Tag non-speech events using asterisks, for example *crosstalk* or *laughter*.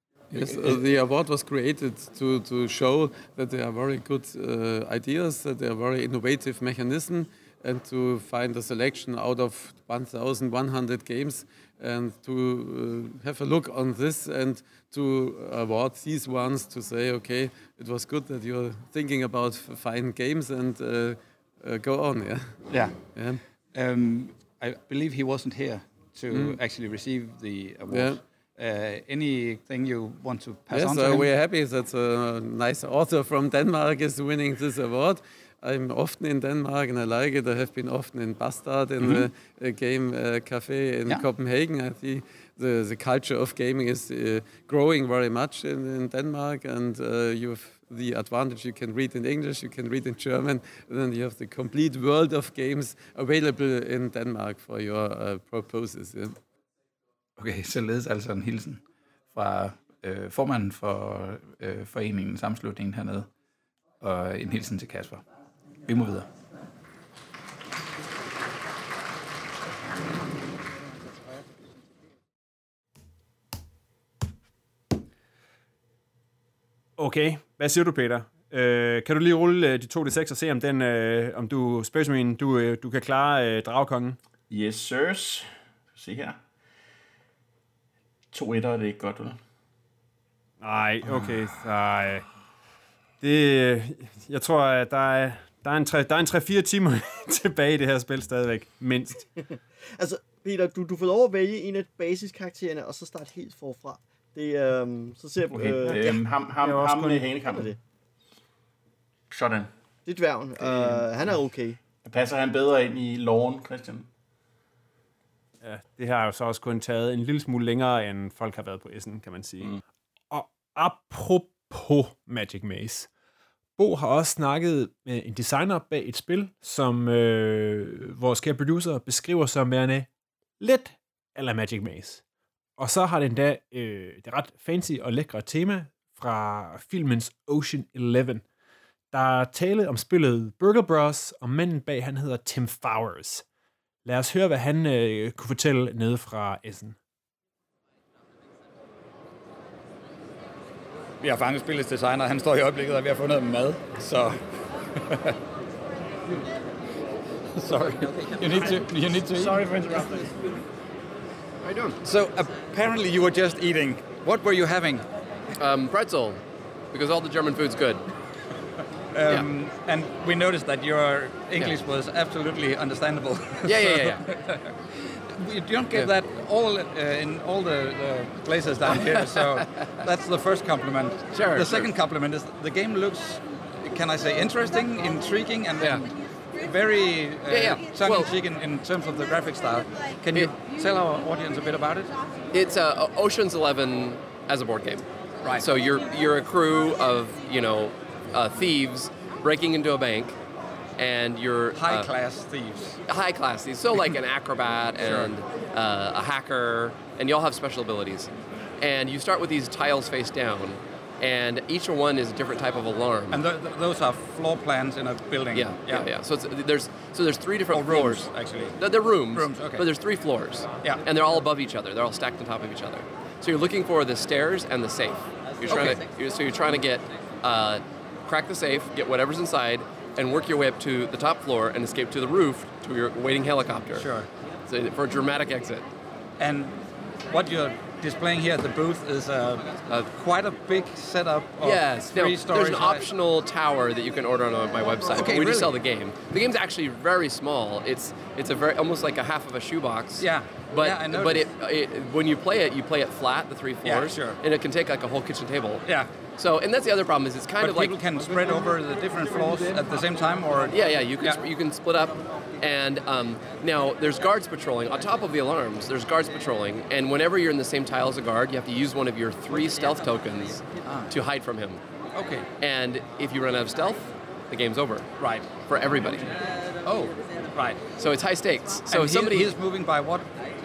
Yes, uh, the award was created to, to show that there are very good uh, ideas, that there are very innovative mechanism, and to find a selection out of 1,100 games, and to uh, have a look on this and to award these ones to say, okay, it was good that you're thinking about fine games and uh, uh, go on. Yeah. Yeah. Yeah. Um, I believe he wasn't here to Mm. actually receive the award. Uh, anything you want to pass Yes, on to uh, we're happy that a nice author from Denmark is winning this award. I'm often in Denmark and I like it. I have been often in Bastard in the uh, game uh, cafe in Yeah. Copenhagen. I see the, the culture of gaming is uh, growing very much in, in Denmark, and uh, you have the advantage you can read in English, you can read in German, and then you have the complete world of games available in Denmark for your uh, proposals. Yeah. Okay, således altså en hilsen fra øh, formanden for øh, foreningen, sammenslutningen hernede, og en hilsen til Kasper. Vi må videre. Okay, hvad siger du, Peter? Øh, kan du lige rulle øh, de to D6 og se, om, den, øh, om du, Space Marine, du, øh, du kan klare øh, dragkongen? Yes, sirs. Se her. To etter, det er ikke godt, vel? Nej, okay. Nej. Det, jeg tror, at der er, der er en, tre, der er en 3-4 timer *laughs* tilbage i det her spil stadigvæk, mindst. *laughs* Altså, Peter, du, du får lov at vælge en af basiskaraktererne, og så starte helt forfra. Det, øhm, så ser Okay, øh, øh, ja, ham, ham, det er ham med det hanekampen. det. Sådan. Det er dværgen. Øh, han er okay. Passer han bedre ind i loven, Christian? Ja, det her har jo så også kun taget en lille smule længere, end folk har været på Essen, kan man sige. Mm. Og apropos Magic Maze. Bo har også snakket med en designer bag et spil, som øh, vores kære producer beskriver som værende lidt eller Magic Maze. Og så har den da øh, det ret fancy og lækre tema fra filmens Ocean Eleven. Der er tale om spillet Burger Bros, og manden bag han hedder Tim Fowers. Lad os høre, hvad han øh, kunne fortælle nede fra Essen. Vi har fanget spillets designer. Han står i øjeblikket og er ved at få noget mad, så... *laughs* Sorry. You need to. You need to. Eat. Sorry for interrupting. How you doing? So apparently you were just eating. What were you having? Um, pretzel, because all the German food's good. Um, And we noticed that your English was absolutely understandable. Yeah, yeah, yeah, yeah. *laughs* You don't get Yeah. that all uh, in all the, the places down here, so *laughs* that's the first compliment. Sure, The sure. second compliment is the game looks, can I say, interesting, intriguing, and, Yeah. very uh, Yeah, yeah. tongue-in-cheek in, in terms of the graphic style. Can you tell our audience a bit about it? It's uh, Ocean's Eleven as a board game. Right. So you're you're a crew of you know uh, thieves breaking into a bank, and you're uh, High-class thieves. high class thieves. So like an acrobat *laughs* and uh, a hacker, and you all have special abilities. And you start with these tiles face down, and each one is a different type of alarm. And th- th- those are floor plans in a building. yeah, yeah, yeah. So it's, there's so there's three different Or rooms, floors. actually. They're, they're rooms. Rooms, okay. But there's three floors. Yeah. And they're all above each other. They're all stacked on top of each other. So you're looking for the stairs and the safe. You're trying Okay. to you're, so you're trying to get uh, crack the safe, get whatever's inside, and work your way up to the top floor and escape to the roof to your waiting helicopter. Sure. So for a dramatic exit. And what you're displaying here at the booth is a, a quite a big setup of Yes, three no, stories. there's an optional tower that you can order on uh, my website. Okay, we just sell the game. The game's actually very small. It's it's a very almost like a half of a shoebox. Yeah. But Yeah, I but it, it when you play it, you play it flat, the three Yeah, floors. sure. And it can take like a whole kitchen table. Yeah. So, and that's the other problem is it's kind But of like people can spread over the different floors at the same time, or Yeah, yeah, you can Yeah. sp- you can split up, and um, now there's guards patrolling on top of the alarms. There's guards patrolling, and whenever you're in the same tile as a guard, you have to use one of your three stealth tokens to hide from him. okay, And if you run out of stealth, the game's over right. for everybody. Oh, right. So it's high stakes. So and if somebody is moving by what?